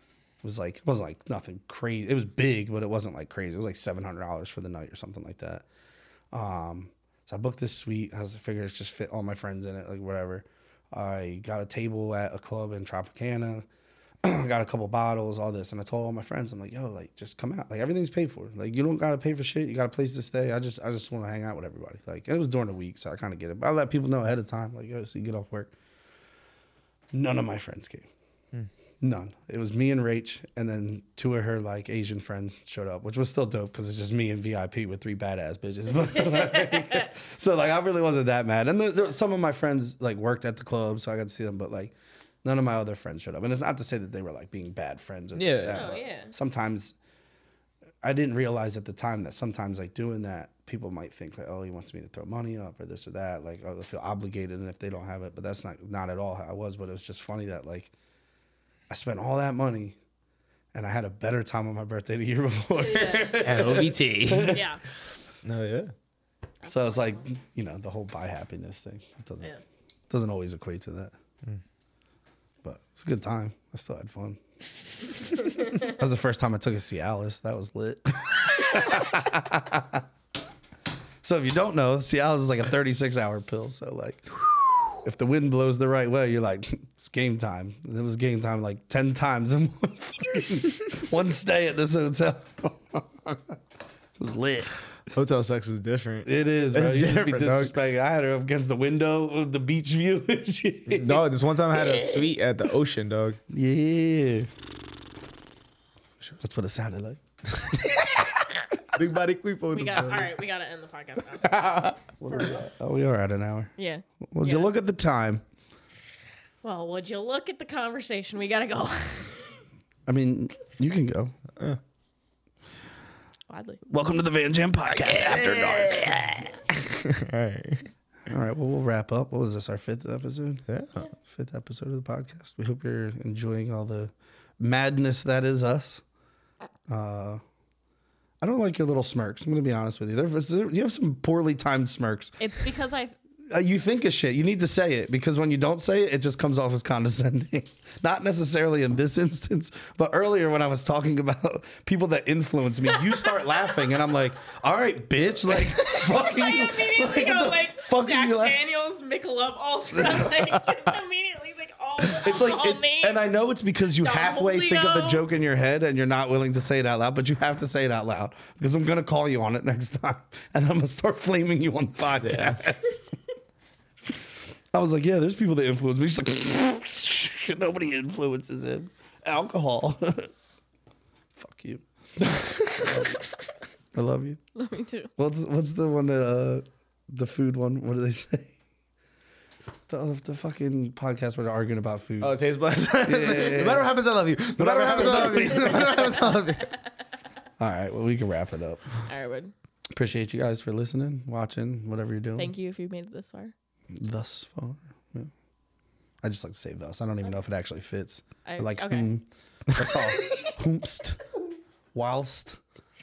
It was like it wasn't like nothing crazy. It was big, but it wasn't like crazy. It was like seven hundred dollars for the night or something like that. Um, so I booked this suite. I was figured it's just fit all my friends in it, like whatever. I got a table at a club in Tropicana. got a couple bottles, all this, and I told all my friends, I'm like, yo, like just come out. Like everything's paid for. Like you don't gotta pay for shit. You got a place to stay. I just I just want to hang out with everybody. Like and it was during the week, so I kind of get it. But I let people know ahead of time, like yo, so you get off work. None of my friends came. None. It was me and Rach, and then two of her like Asian friends showed up, which was still dope because it's just me and VIP with three badass bitches. But, like, so like, I really wasn't that mad. And there, there, was- some of my friends like worked at the club, so I got to see them. But like, none of my other friends showed up, and it's not to say that they were like being bad friends or this or Yeah. that, Oh, but yeah. Sometimes I didn't realize at the time that sometimes like doing that, people might think like, oh, he wants me to throw money up or this or that. Like, oh, they feel obligated, and if they don't have it, but that's not not at all how I was. But it was just funny that like, I spent all that money, and I had a better time on my birthday the year before. LBT. yeah. no, yeah. so it's like, you know, the whole buy happiness thing it doesn't Yeah. doesn't always equate to that. But it's a good time. I still had fun. that was the first time I took a Cialis. That was lit. so if you don't know, Cialis is like a 36 hour pill. So like if the wind blows the right way, you're like, it's game time. And It was game time like 10 times in one, fucking- one stay at this hotel. it was lit. Hotel sex was different. It is, bro. It's you just be different, dog. disrespecting. I had her up against the window of the beach view and shit. No, this one time I had a suite at the ocean, dog. Yeah. That's what it sounded like. Big body queepo. We got all right. We gotta end the podcast. Now. Oh, we are at an hour. Yeah. Well, did Yeah. you look at the time? Well, would you look at the conversation? We gotta go. I mean, you can go. Gladly. Welcome to the Van Jam Podcast After Dark. All right. All right, well, we'll wrap up. What was this, our fifth episode? Yeah. Fifth episode of the podcast. We hope you're enjoying all the madness that is us. Uh, I don't like your little smirks. I'm going to be honest with you. There, you have some poorly timed smirks. It's because I. uh, you think of shit. You need to say it because when you don't say it, it just comes off as condescending. Not necessarily in this instance, but earlier when I was talking about people that influence me, you start laughing and I'm like, "All right, bitch!" Like, fucking, I immediately like, go what the like fuck are Jack you laugh- Daniels, Michelob Ultra, like just immediately like all the It's like, alcohol it's, names. and I know it's because you Oh, The halfway Holy think of a Ghost. joke in your head and you're not willing to say it out loud, but you have to say it out loud because I'm gonna call you on it next time, and I'm gonna start flaming you on the podcast. I was like, yeah, there's people that influence me. She's like, nobody influences him. Alcohol. Fuck you. I love you. Let me do. What's what's the one that uh, the food one? What do they say? The, the fucking podcast where they're arguing about food. Oh, taste buds. no matter what happens, I love you. No matter what happens, I love you. No matter what happens, I love you. All right, well we can wrap it up. All right, would Appreciate you guys for listening, watching, whatever you're doing. thank you if you made it this far. Thus far, yeah. I just like to say thus. I don't even know if it actually fits. I- But like, okay. hmm. that's all. Hoomst, whilst.